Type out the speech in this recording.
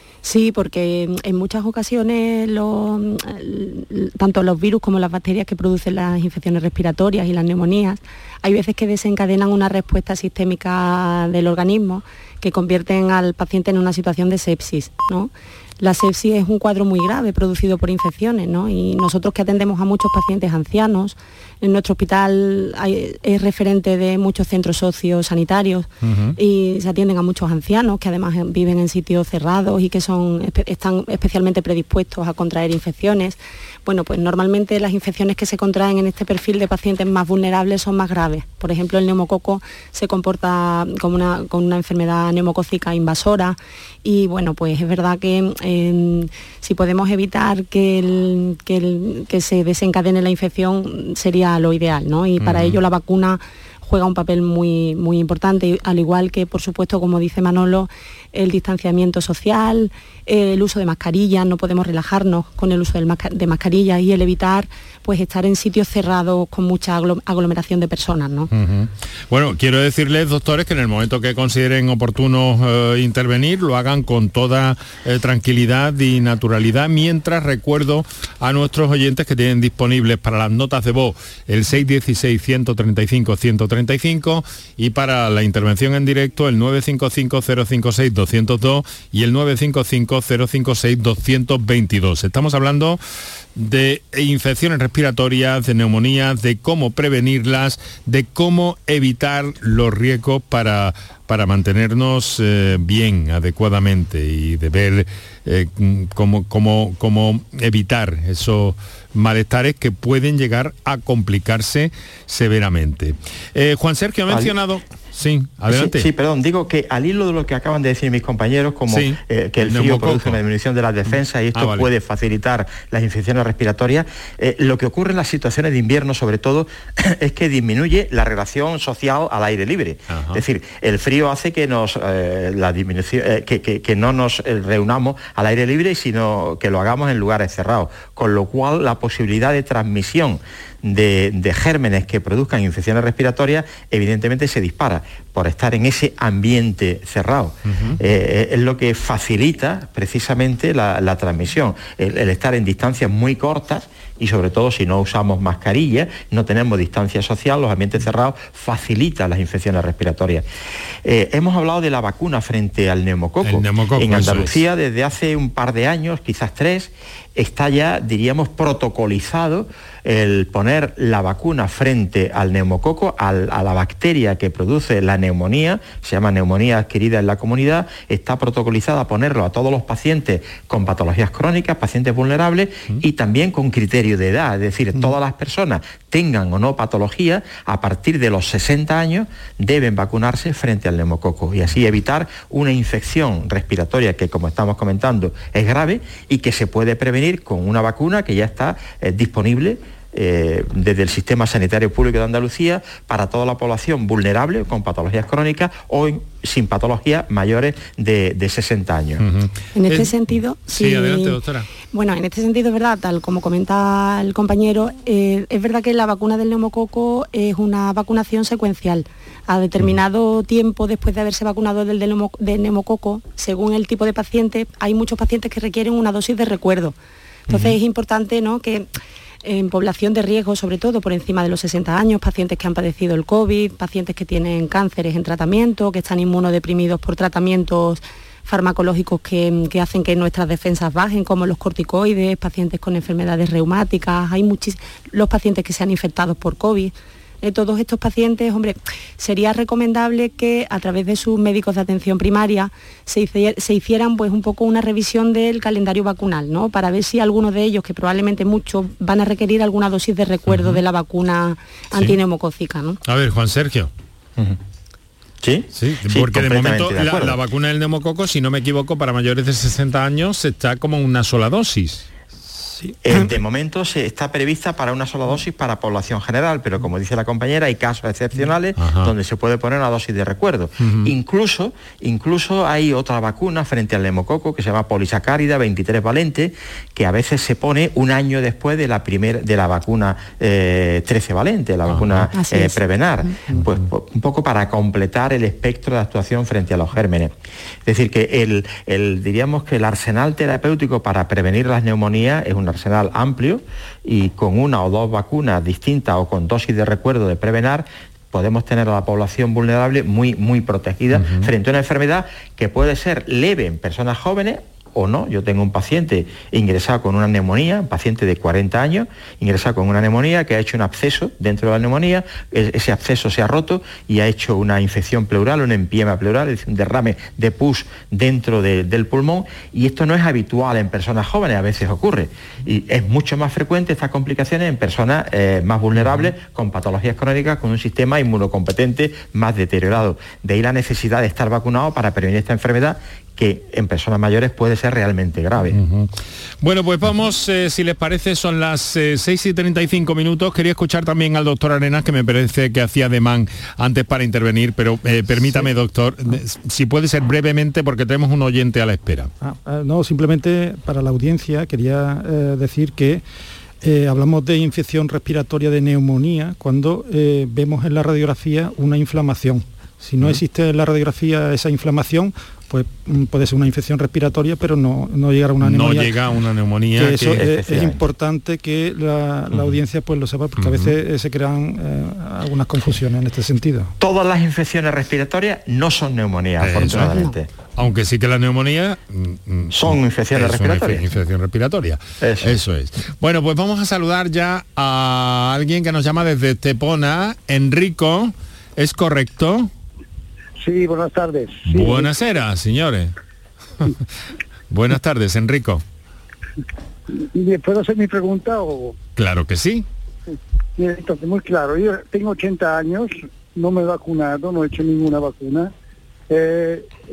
Sí, porque en muchas ocasiones tanto los virus como las bacterias que producen las infecciones respiratorias y las neumonías, hay veces que desencadenan una respuesta sistémica del organismo que convierten al paciente en una situación de sepsis. ¿no? La sepsis es un cuadro muy grave producido por infecciones, ¿no? Y nosotros que atendemos a muchos pacientes ancianos, en nuestro hospital es referente de muchos centros sociosanitarios y se atienden a muchos ancianos que además viven en sitios cerrados y que son, están especialmente predispuestos a contraer infecciones. Bueno, pues normalmente las infecciones que se contraen en este perfil de pacientes más vulnerables son más graves. Por ejemplo, el neumococo se comporta como una, con una enfermedad neumocócica invasora y bueno, pues es verdad que em, si podemos evitar que, que, se desencadene la infección sería lo ideal, ¿no? Y para ello la vacuna juega un papel muy, muy importante, al igual que, por supuesto, como dice Manolo, el distanciamiento social, el uso de mascarillas, no podemos relajarnos con el uso de mascarillas y el evitar pues estar en sitios cerrados con mucha aglomeración de personas. ¿no? Bueno, quiero decirles, doctores, que en el momento que consideren oportuno eh, intervenir, lo hagan con toda eh, tranquilidad y naturalidad, mientras recuerdo a nuestros oyentes que tienen disponibles para las notas de voz el 616-135-135 y para la intervención en directo el 955-056-202 y el 955-056-222. Estamos hablando de infecciones respiratorias, de neumonías, de cómo prevenirlas, de cómo evitar los riesgos para, para mantenernos eh, bien, adecuadamente y de ver eh, cómo, cómo, evitar esos malestares que pueden llegar a complicarse severamente. Eh, Juan Sergio ha mencionado... Sí, adelante. Sí, perdón, digo que al hilo de lo que acaban de decir mis compañeros, como eh, que el frío produce una disminución de las defensas y esto ah, puede facilitar las infecciones respiratorias, eh, lo que ocurre en las situaciones de invierno sobre todo es que disminuye la relación social al aire libre. Es decir, el frío hace que nos eh, la disminución, que, no nos reunamos al aire libre, sino que lo hagamos en lugares cerrados, con lo cual la posibilidad de transmisión de, gérmenes que produzcan infecciones respiratorias, evidentemente se dispara por estar en ese ambiente cerrado. Eh, es lo que facilita precisamente la, transmisión, el, estar en distancias muy cortas y sobre todo si no usamos mascarilla, no tenemos distancia social, los ambientes cerrados facilitan las infecciones respiratorias. Eh, hemos hablado de la vacuna frente al neumococo. en Andalucía desde hace un par de años, quizás tres, está ya, diríamos, protocolizado el poner la vacuna frente al neumococo, a la bacteria que produce la neumonía, se llama neumonía adquirida en la comunidad, está protocolizada ponerlo a todos los pacientes con patologías crónicas, pacientes vulnerables y también con criterio de edad, es decir, todas las personas tengan o no patología, a partir de los 60 años deben vacunarse frente al neumococo y así evitar una infección respiratoria que, como estamos comentando, es grave y que se puede prevenir con una vacuna que ya está eh, disponible eh, desde el sistema sanitario público de Andalucía para toda la población vulnerable con patologías crónicas o sin patologías mayores de, 60 años. En este sentido, sí, adelante, doctora. Bueno, en este sentido es verdad, tal como comenta el compañero, eh, es verdad que la vacuna del neumococo es una vacunación secuencial. A determinado tiempo después de haberse vacunado del, del neumococo, según el tipo de paciente, hay muchos pacientes que requieren una dosis de recuerdo. Entonces es importante ¿no? que en población de riesgo, sobre todo por encima de los 60 años, pacientes que han padecido el COVID, pacientes que tienen cánceres en tratamiento, que están inmunodeprimidos por tratamientos farmacológicos que, hacen que nuestras defensas bajen, como los corticoides, pacientes con enfermedades reumáticas, hay muchísimos, los pacientes que se han infectado por COVID de todos estos pacientes, hombre, sería recomendable que a través de sus médicos de atención primaria se, hicieran pues un poco una revisión del calendario vacunal, ¿no? Para ver si algunos de ellos, que probablemente muchos, van a requerir alguna dosis de recuerdo de la vacuna antineumocócica, ¿no? A ver, Juan Sergio. ¿Sí? Sí, porque de momento la, vacuna del neumococo, si no me equivoco, para mayores de 60 años está como una sola dosis. Eh, de momento se está prevista para una sola dosis para población general, pero como dice la compañera, hay casos excepcionales donde se puede poner una dosis de recuerdo. Incluso, incluso hay otra vacuna frente al neumococo que se llama polisacárida 23 valente, que a veces se pone un año después de la primera de la vacuna 13 eh, valente, la vacuna eh, Prevenar, pues un poco para completar el espectro de actuación frente a los gérmenes. Es decir, que el, el diríamos que el arsenal terapéutico para prevenir las neumonías es una arsenal amplio y con una o dos vacunas distintas o con dosis de recuerdo de prevenar podemos tener a la población vulnerable muy, muy protegida frente a una enfermedad que puede ser leve en personas jóvenes o no. Yo tengo un paciente ingresado con una neumonía, un paciente de 40 años, ingresado con una neumonía que ha hecho un absceso dentro de la neumonía, ese absceso se ha roto y ha hecho una infección pleural, un empiema pleural, es un derrame de pus dentro del pulmón y esto no es habitual en personas jóvenes, a veces ocurre. Y es mucho más frecuente estas complicaciones en personas eh, más vulnerables, con patologías crónicas, con un sistema inmunocompetente más deteriorado. De ahí la necesidad de estar vacunado para prevenir esta enfermedad que en personas mayores puede ser realmente grave. Bueno, pues vamos, eh, si les parece, son las 6 eh, y 35 minutos. Quería escuchar también al doctor Arenas, que me parece que hacía demán antes para intervenir, pero eh, permítame, doctor, si puede ser brevemente, porque tenemos un oyente a la espera. Ah, ah, no, simplemente para la audiencia quería decir que hablamos de infección respiratoria de neumonía cuando vemos en la radiografía una inflamación. Si no existe en la radiografía esa inflamación, pues mm, puede ser una infección respiratoria, pero no, no llegar a una neumonía. No llega a una neumonía. Que eso es, importante que la, audiencia pues lo sepa, porque a veces eh, se crean eh, algunas confusiones en este sentido. Todas las infecciones respiratorias no son neumonías, afortunadamente. Aunque sí que la neumonía mm, mm, son infecciones respiratorias. infección respiratoria. Eso. es. Bueno, pues vamos a saludar ya a alguien que nos llama desde Tepona, Enrico. ¿Es correcto? Sí, buenas tardes. Buenas señores. buenas tardes, Enrico. ¿Puedo hacer mi pregunta o...? Claro que sí. Entonces, muy claro, yo tengo 80 años, no me he vacunado, no he hecho ninguna vacuna. Eh,